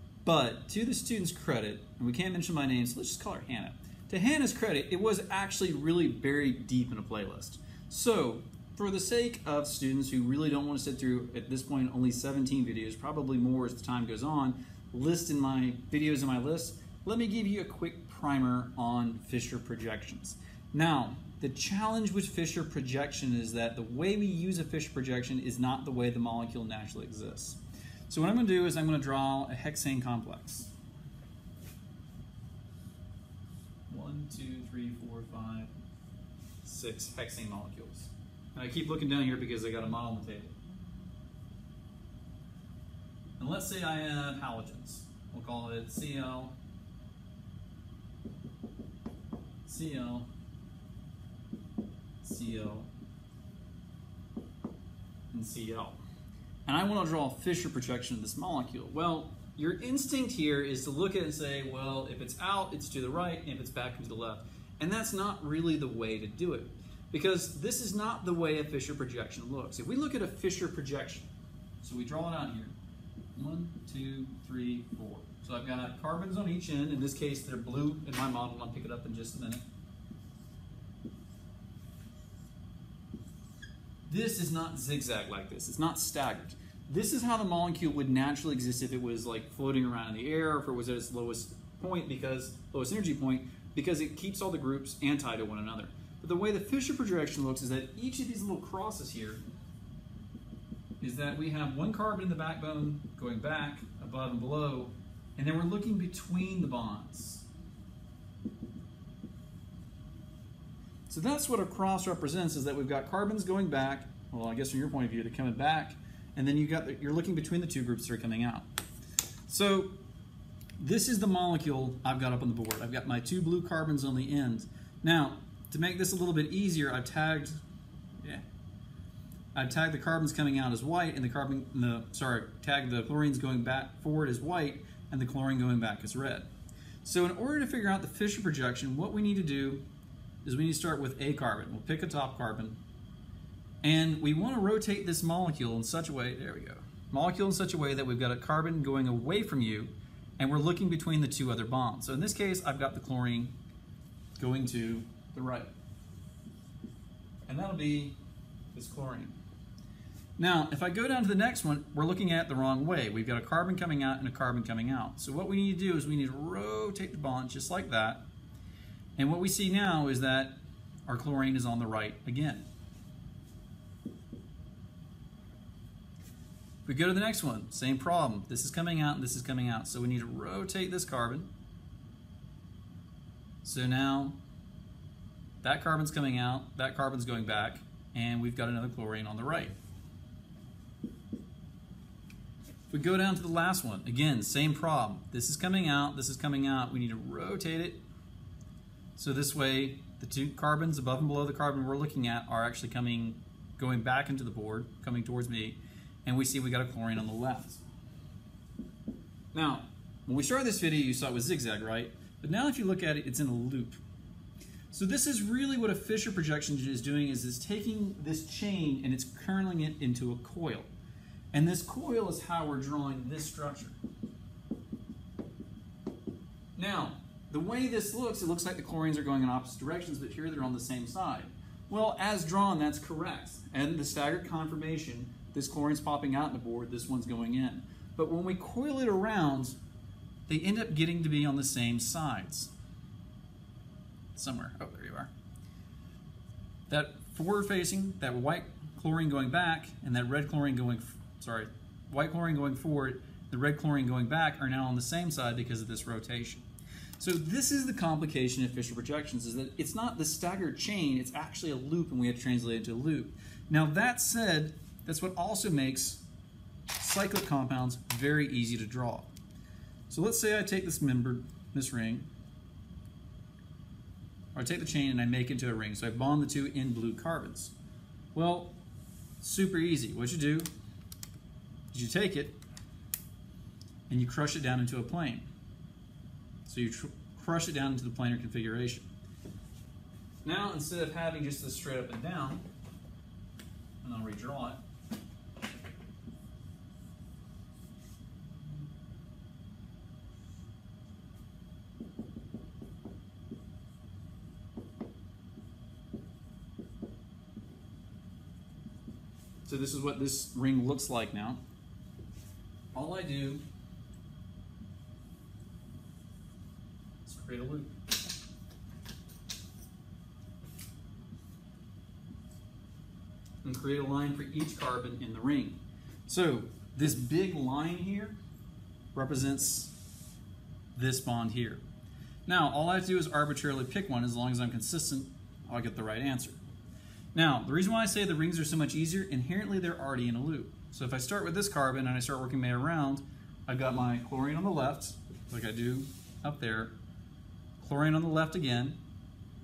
But to the student's credit, and we can't mention my name, so let's just call her Hannah. To Hannah's credit, it was actually really buried deep in a playlist. So for the sake of students who really don't want to sit through, at this point, only 17 videos, probably more as the time goes on, list in my videos in my list, let me give you a quick primer on Fischer projections. Now, the challenge with Fischer projection is that the way we use a Fischer projection is not the way the molecule naturally exists. So what I'm going to do is I'm going to draw a hexane complex. One, two, three, four, five, six hexane molecules. And I keep looking down here because I got a model on the table. And let's say I have halogens. We'll call it Cl, Cl, Cl, and Cl. And I want to draw a Fischer projection of this molecule. Well, your instinct here is to look at it and say, well, if it's out, it's to the right, and if it's back, it's to the left. And that's not really the way to do it. Because this is not the way a Fischer projection looks. If we look at a Fischer projection, so we draw it out here. One, two, three, four. So I've got carbons on each end. In this case, they're blue in my model. I'll pick it up in just a minute. This is not zigzag like this. It's not staggered. This is how the molecule would naturally exist if it was like floating around in the air, or if it was at its lowest point because lowest energy point, because it keeps all the groups anti to one another. But the way the Fischer projection looks is that each of these little crosses here is that we have one carbon in the backbone going back, above and below, and then we're looking between the bonds. So that's what a cross represents, is that we've got carbons going back, well, I guess from your point of view, they're coming back, and then you've got the, you're looking between the two groups that are coming out. So this is the molecule I've got up on the board. I've got my two blue carbons on the end. Now, to make this a little bit easier, I've tagged, yeah, I've tagged the carbons coming out as white, and the carbon, the sorry, tagged the chlorines going back forward as white, and the chlorine going back as red. So in order to figure out the Fischer projection, what we need to do is we need to start with a carbon. We'll pick a top carbon, and we want to rotate this molecule in such a way, there we go, molecule in such a way that we've got a carbon going away from you, and we're looking between the two other bonds. So in this case, I've got the chlorine going to the right. And that'll be this chlorine. Now, if I go down to the next one, we're looking at it the wrong way. We've got a carbon coming out and a carbon coming out. So what we need to do is we need to rotate the bond just like that. And what we see now is that our chlorine is on the right again. We go to the next one, same problem. This is coming out and this is coming out. So we need to rotate this carbon. So now that carbon's coming out, that carbon's going back, and we've got another chlorine on the right. If we go down to the last one, again, same problem. This is coming out, this is coming out. We need to rotate it. So this way, the two carbons above and below the carbon we're looking at are actually coming, going back into the board, coming towards me, and we see we got a chlorine on the left. Now, when we started this video, you saw it was zigzag, right? But now if you look at it, it's in a loop. So this is really what a Fischer projection is doing is it's taking this chain and it's curling it into a coil. And this coil is how we're drawing this structure. Now, the way this looks, it looks like the chlorines are going in opposite directions, but here they're on the same side. Well, as drawn, that's correct. And the staggered conformation, this chlorine's popping out in the board, this one's going in. But when we coil it around, they end up getting to be on the same sides. Somewhere. Oh, there you are. That forward facing, that white chlorine going back, and that red chlorine going, sorry, white chlorine going forward, the red chlorine going back are now on the same side because of this rotation. So this is the complication of Fischer projections, is that it's not the staggered chain, it's actually a loop, and we have to translate it to a loop. Now that said, that's what also makes cyclic compounds very easy to draw. So let's say I take this member, this ring, or I take the chain and I make it into a ring. So I bond the two in blue carbons. Well, super easy. What you do is you take it and you crush it down into a plane. So you crush it down into the planar configuration. Now, instead of having just this straight up and down, and I'll redraw it, So this is what this ring looks like now. All I do loop. And create a line for each carbon in the ring. So this big line here represents this bond here. Now, all I have to do is arbitrarily pick one. As long as I'm consistent, I'll get the right answer. Now, the reason why I say the rings are so much easier, inherently they're already in a loop. So if I start with this carbon and I start working my way around, I've got my chlorine on the left, like I do up there, chlorine on the left again,